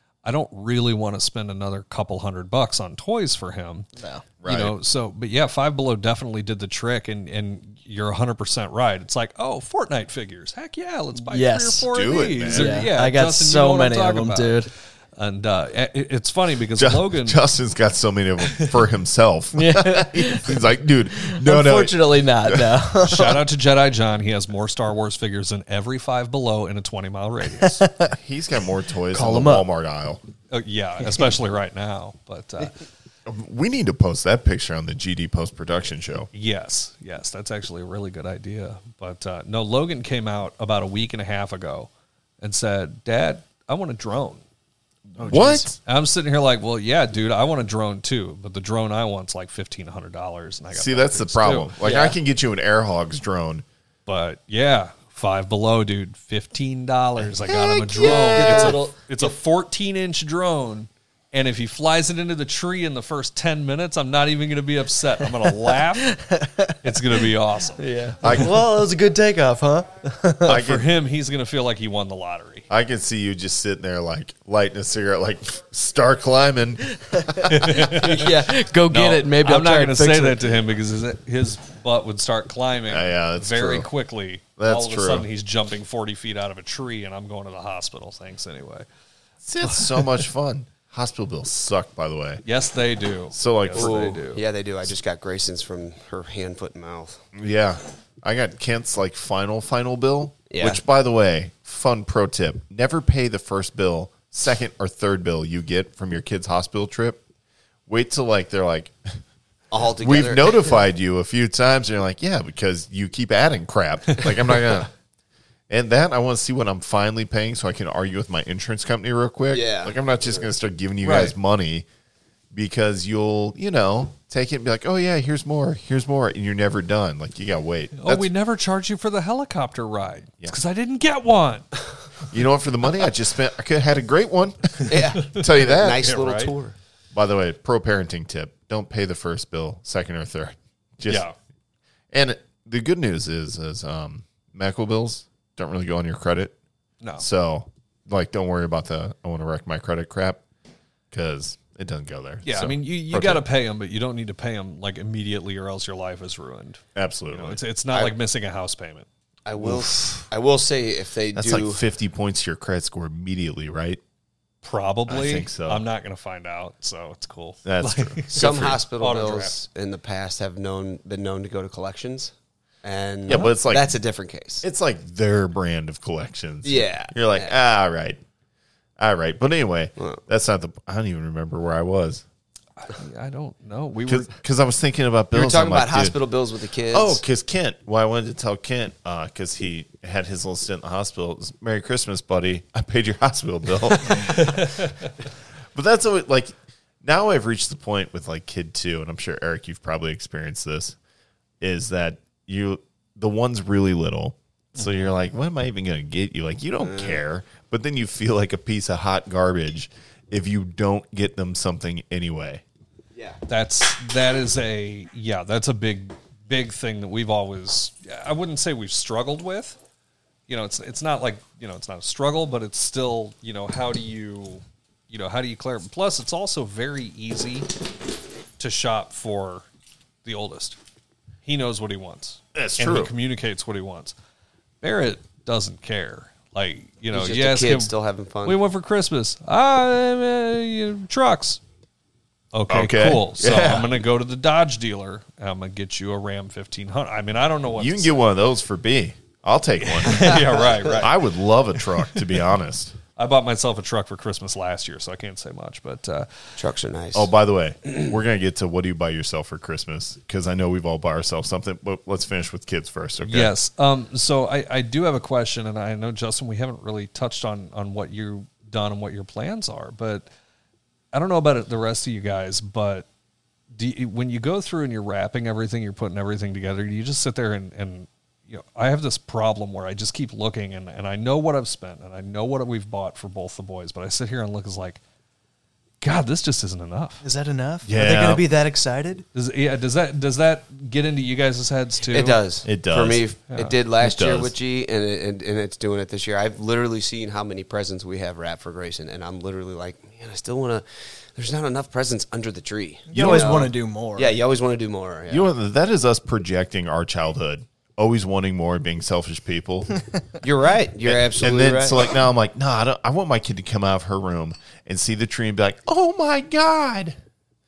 I don't really want to spend another couple hundred bucks on toys for him. No. Right. You know, so but yeah, Five Below definitely did the trick and and you're 100% right. It's like, "Oh, Fortnite figures. Heck yeah, let's buy Yes. three or four Do of it, these." man. Or, Yeah, I got Justin, you so know what I'm many of talking them, dude. And uh, it, it's funny because Ju- Logan Justin's got so many of them for himself. He's like, dude, no, no. Unfortunately, not. No. Shout out to Jedi John. He has more Star Wars figures than every Five Below in a 20 mile radius. He's got more toys Call on him the up. Walmart aisle. Uh, yeah, especially right now. But uh, We need to post that picture on the GD post production show. yes, yes, that's actually a really good idea. But uh, no, Logan came out about a week and a half ago and said, Dad, I want a drone. Oh, what? I'm sitting here like, well, yeah, dude, I want a drone too, but the drone I want's like fifteen hundred dollars, and I got See, better that's the things to problem. do. Like, I can get you an Airhogs drone. But yeah, five below, dude, fifteen dollars. I got him a Heck drone. yeah. It's, a, it's a fourteen inch drone, and if he flies it into the tree in the first ten minutes, I'm not even going to be upset. I'm going to laugh. It's going to be awesome. yeah. I- well, it was a good takeoff, huh? I For could, him, he's going to feel like he won the lottery. I could see you just sitting there, like lighting a cigarette, like star climbing. yeah. Go get No, it. Maybe I'm I'll not try going to and say fix it. that to him because his, his butt would start climbing Yeah, yeah, that's very true. quickly. That's All of true. a sudden, he's jumping 40 feet out of a tree, and I'm going to the hospital. Thanks anyway. It's so much fun. Hospital bills suck, by the way. Yes, they do. So, like, yes, for- they do. Yeah, they do. I just got Grayson's from her hand, foot, and mouth. Yeah. I got Kent's like final final bill. Yeah. Which by the way, fun pro tip. Never pay the first bill, second or third bill you get from your kid's hospital trip. Wait till like they're like All together. We've notified you a few times and you're like, Yeah, because you keep adding crap. Like I'm not gonna And that I want to see what I'm finally paying so I can argue with my insurance company real quick. Yeah. Like I'm not just gonna start giving you Right. guys money because you'll, you know, take it and be like, Oh yeah, here's more, here's more, and you're never done. Like you gotta wait. Oh, That's- we never charge you for the helicopter ride. It's because I didn't get one. You know what? For the money I just spent, I could have had a great one. Yeah, tell you that. nice little right. tour. By the way, pro parenting tip: don't pay the first bill, second or third. Just yeah. and the good news is, is um, medical bills don't really go on your credit, No. so like don't worry about the I want to wreck my credit crap because it doesn't go there. yeah. So, I mean, you, you pro got to tip. pay them, but you don't need to pay them like immediately or else your life is ruined. You absolutely. know, it's, it's not like missing a house payment. I will. I will say if they That's do. like fifty points to your credit score immediately, right? Probably. think so. I'm not going to find out. So it's cool. That's true. some Good for you. hospital Auto bills in the past have known been known to go to collections, and Yeah, but it's like- that's a different case. It's like their brand of collections. Yeah. You're like, Yeah. ah, all right. All right. But anyway, that's not the. I don't even remember where I was. I don't know. We were Because I was thinking about bills. You're talking I'm like, about dude. hospital bills with the kids. Oh, because Kent. Well, I wanted to tell Kent because he had his little stint in the hospital. It was, Merry Christmas, buddy. I paid your hospital bill. but that's always, like now I've reached the point with like kid two, and I'm sure Eric, you've probably experienced this, is that you the one's really little, so you're like, what am I even going to get you? Like you don't care, but then you feel like a piece of hot garbage if you don't get them something anyway. yeah. that's that is a yeah that's a big big thing that we've always i wouldn't say we've struggled with you know it's it's not like you know it's not a struggle but it's still you know how do you you know how do you clarify plus it's also very easy to shop for the oldest he knows what he wants That's and true. he communicates what he wants barrett doesn't care like you know He's just you a ask kid him still having fun. we went for christmas ah uh, you- trucks Okay, Okay. cool. So Yeah. I'm gonna go to the Dodge dealer. And I'm gonna get you a Ram 1500. I mean, I don't know what You to can get one of those for B. I'll take one. say. yeah, right, right. I would love a truck, to be honest. I bought myself a truck for Christmas last year, so I can't say much. But uh, Trucks are nice. Oh, by the way, we're gonna get to what do you buy yourself for Christmas? Because I know we've all bought ourselves something, but let's finish with kids first. Okay. yes, um, so I, I do have a question, and I know Justin, we haven't really touched on on what you've done and what your plans are, but I don't know about it, the rest of you guys, but. Do you, when you go through and you're wrapping everything, you're putting everything together. Do you just sit there and, and you know, I have this problem where I just keep looking and, and I know what I've spent and I know what we've bought for both the boys, but I sit here and look is like, God, this just isn't enough. Is that enough? Are they Yeah. going to be that excited? Does, yeah, does that does that get into you guys' heads too? It does. It does. For me, it did last It year does. with G, and, it, and and it's doing it this year. I've literally seen how many presents we have wrapped for Grayson, and I'm literally like, man, I still want to. There's not enough presents under the tree. You, always want to do more. Yeah, you always want to do more. Yeah. You know, what? that is us projecting our childhood, always wanting more, being selfish people. You're right. You're and absolutely then, right. so like now I'm like, nah, I, don't, I want my kid to come out of her room and see the tree and be like, oh my God.